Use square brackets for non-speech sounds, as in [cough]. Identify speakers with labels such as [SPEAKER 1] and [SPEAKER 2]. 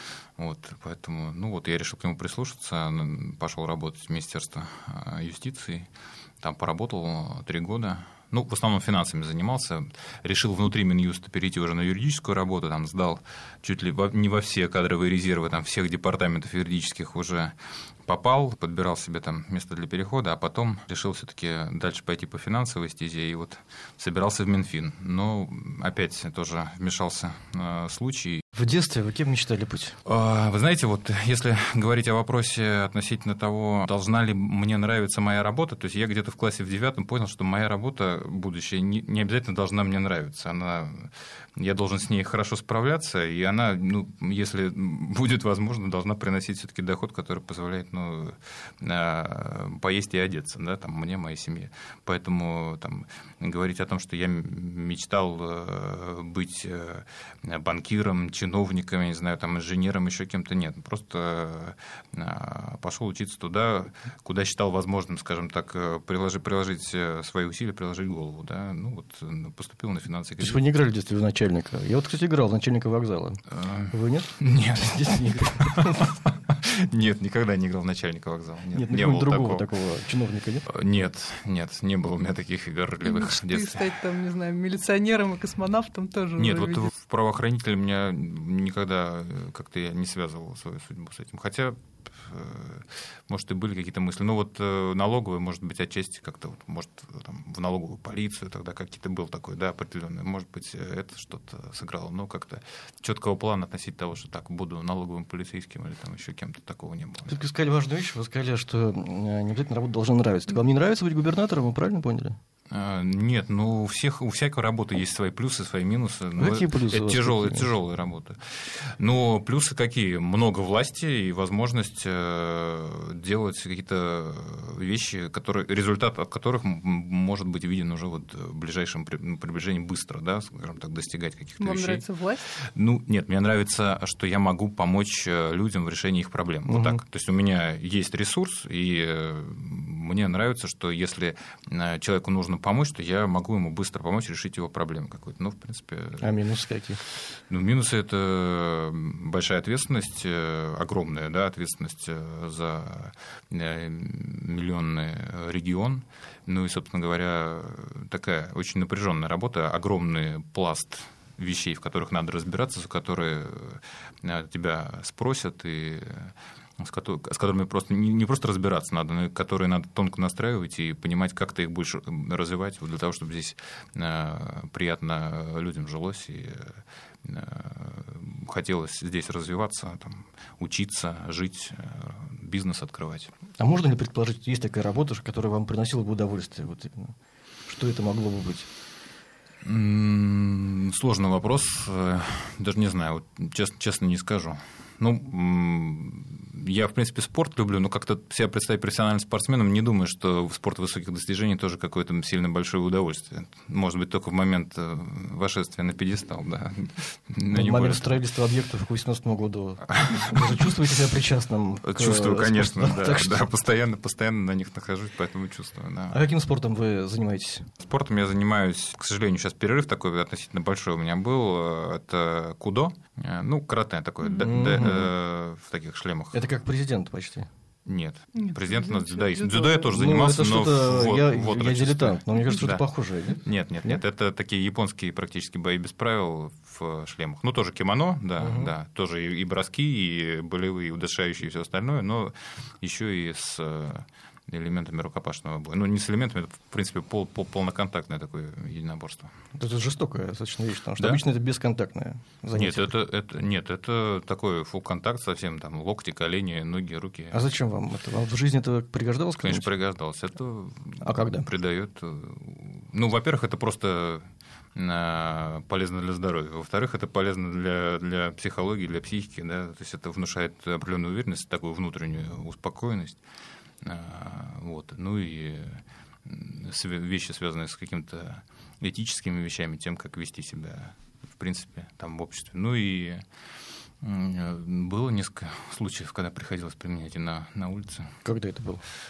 [SPEAKER 1] Вот, поэтому, ну вот, я решил к нему прислушаться, пошел работать в Министерство э, юстиции, там поработал три года, ну, в основном финансами занимался, решил внутри Минюста перейти уже на юридическую работу, там сдал чуть ли не во все кадровые резервы там, всех департаментов юридических уже попал, подбирал себе там место для перехода, а потом решил все-таки дальше пойти по финансовой стезе и вот собирался в Минфин. Но опять тоже вмешался э, случай.
[SPEAKER 2] В детстве вы кем мечтали быть?
[SPEAKER 1] А, вы знаете, вот если говорить о вопросе относительно того, должна ли мне нравиться моя работа, то есть я где-то в классе в девятом понял, что моя работа будущее не, не обязательно должна мне нравиться. Она, я должен с ней хорошо справляться, и она, ну, если будет возможно, должна приносить все-таки доход, который позволяет ну, а, поесть и одеться, да, там, мне, моей семье. Поэтому там, говорить о том, что я мечтал э, быть э, банкиром, чиновником, я не знаю, там, инженером, еще кем-то, нет. Просто э, пошел учиться туда, куда считал возможным, скажем так, приложить, приложить свои усилия, приложить голову. Да? Ну, вот, поступил на финансовый
[SPEAKER 2] То есть вы не играли в детстве в начальника? Я вот, кстати, играл в начальника вокзала. Вы нет?
[SPEAKER 1] Нет. [laughs] Здесь не играл. Нет, никогда не играл в начальника вокзала. Нет,
[SPEAKER 2] нет не было другого такого. такого чиновника, нет?
[SPEAKER 1] Нет, нет, не было у меня таких игр ролевых
[SPEAKER 3] в детстве. стать там, не знаю, милиционером и космонавтом тоже.
[SPEAKER 1] Нет, вот в правоохранителе меня никогда как-то я не связывал свою судьбу с этим. Хотя Э, может, и были какие-то мысли. Ну, вот э, налоговые, может быть, отчасти как-то, вот, может, там, в налоговую полицию тогда какие-то был такой, да, определенный. Может быть, это что-то сыграло, но как-то четкого плана относительно того, что так, буду налоговым полицейским или там еще кем-то такого не было.
[SPEAKER 2] Вы сказали важную вещь, вы сказали, что не обязательно работа должна нравиться. Так вам не нравится быть губернатором, вы правильно поняли?
[SPEAKER 1] А, Нет, ну у всех у всякой работы есть свои плюсы, свои минусы. Ну,
[SPEAKER 2] Какие плюсы у
[SPEAKER 1] Это тяжелая,
[SPEAKER 2] какие?
[SPEAKER 1] тяжелая работа. Но плюсы какие? Много власти и возможность э, делать какие-то вещи, которые, результат от которых может быть виден уже вот в ближайшем ну, приближении быстро, да, скажем так, достигать каких-то
[SPEAKER 3] Вам
[SPEAKER 1] вещей.
[SPEAKER 3] нравится власть?
[SPEAKER 1] Ну, нет, мне нравится, что я могу помочь э, людям в решении их проблем. Вот
[SPEAKER 2] Мгм.
[SPEAKER 1] так. То есть у меня есть ресурс, и э, мне нравится, что если человеку нужно помочь, то я могу ему быстро помочь решить его проблему какую-то. Ну, в принципе,
[SPEAKER 2] А минусы какие?
[SPEAKER 1] ну, минусы это большая ответственность, э, огромная да, ответственность э, за э, миллионный регион. Ну и, собственно говоря, такая очень напряженная работа, огромный пласт вещей, в которых надо разбираться, за которые тебя спросят и с, кото- с которыми просто не, не просто разбираться надо, но которые надо тонко настраивать и понимать, как ты их будешь м, развивать, для того, чтобы здесь э, приятно людям жилось и э, хотелось здесь развиваться, там, учиться, жить, э, бизнес открывать.
[SPEAKER 2] А можно ли предположить, есть такая работа, которая вам приносила бы удовольствие? Вот именно? Что это могло бы быть?
[SPEAKER 1] Сложный вопрос, э, даже не знаю, честно, честно не скажу. Ну, я, в принципе, спорт люблю, но как-то себя представить профессиональным спортсменом, не думаю, что в спорт высоких достижений тоже какое-то сильно большое удовольствие. Может быть, только в момент э, вошествия на пьедестал, да. Но
[SPEAKER 2] В
[SPEAKER 1] не
[SPEAKER 2] момент строительства объектов к 18 году вы же чувствуете себя причастным? к,
[SPEAKER 1] Чувствую,
[SPEAKER 2] э,
[SPEAKER 1] конечно, [laughs] да,
[SPEAKER 2] Так что-
[SPEAKER 1] да, постоянно, постоянно на них нахожусь, поэтому чувствую, да.
[SPEAKER 2] А каким спортом вы занимаетесь?
[SPEAKER 1] Спортом я занимаюсь, к сожалению, сейчас перерыв такой относительно большой у меня был. Это кудо, э, ну, карате такое, э, в таких шлемах.
[SPEAKER 2] Это как президент почти.
[SPEAKER 1] Нет,
[SPEAKER 3] Нет,
[SPEAKER 1] президент у нас
[SPEAKER 3] президент
[SPEAKER 1] дзюдоист.
[SPEAKER 3] дзюдо.
[SPEAKER 1] Дзюдо я тоже
[SPEAKER 2] Ну,
[SPEAKER 1] занимался,
[SPEAKER 2] это
[SPEAKER 1] но в,
[SPEAKER 2] я,
[SPEAKER 1] в
[SPEAKER 2] я дилетант, но мне кажется,
[SPEAKER 1] Да.
[SPEAKER 2] что-то похожее. нет?
[SPEAKER 1] Нет, нет, нет, это такие японские практически бои без правил в шлемах. Ну, тоже кимоно, да,
[SPEAKER 2] Мгм.
[SPEAKER 1] да, тоже и, и броски, и болевые, и удушающие, и все остальное, но еще и с э, элементами рукопашного боя. Ну, не с элементами, это, в принципе, пол, пол- полноконтактное такое единоборство.
[SPEAKER 2] Это жестокая достаточно вещь, потому что
[SPEAKER 1] Да?
[SPEAKER 2] обычно это бесконтактное
[SPEAKER 1] Нет,
[SPEAKER 2] занятие.
[SPEAKER 1] это, это, нет, это такой фул контакт совсем, там, локти, колени, ноги, руки.
[SPEAKER 2] А зачем вам это? Вам в жизни это пригождалось?
[SPEAKER 1] Конечно, пригождалось. Это
[SPEAKER 2] А когда?
[SPEAKER 1] придает... э, Ну, во-первых, это просто э, полезно для здоровья. Во-вторых, это полезно для, для психологии, для психики. Да? То есть это внушает определенную уверенность, такую внутреннюю успокоенность. А, Вот. Ну и вещи, связанные с какими-то этическими вещами, тем, как вести себя, в принципе, там в обществе. Ну и м, было несколько случаев, когда приходилось применять и на, на улице.
[SPEAKER 2] Когда это было?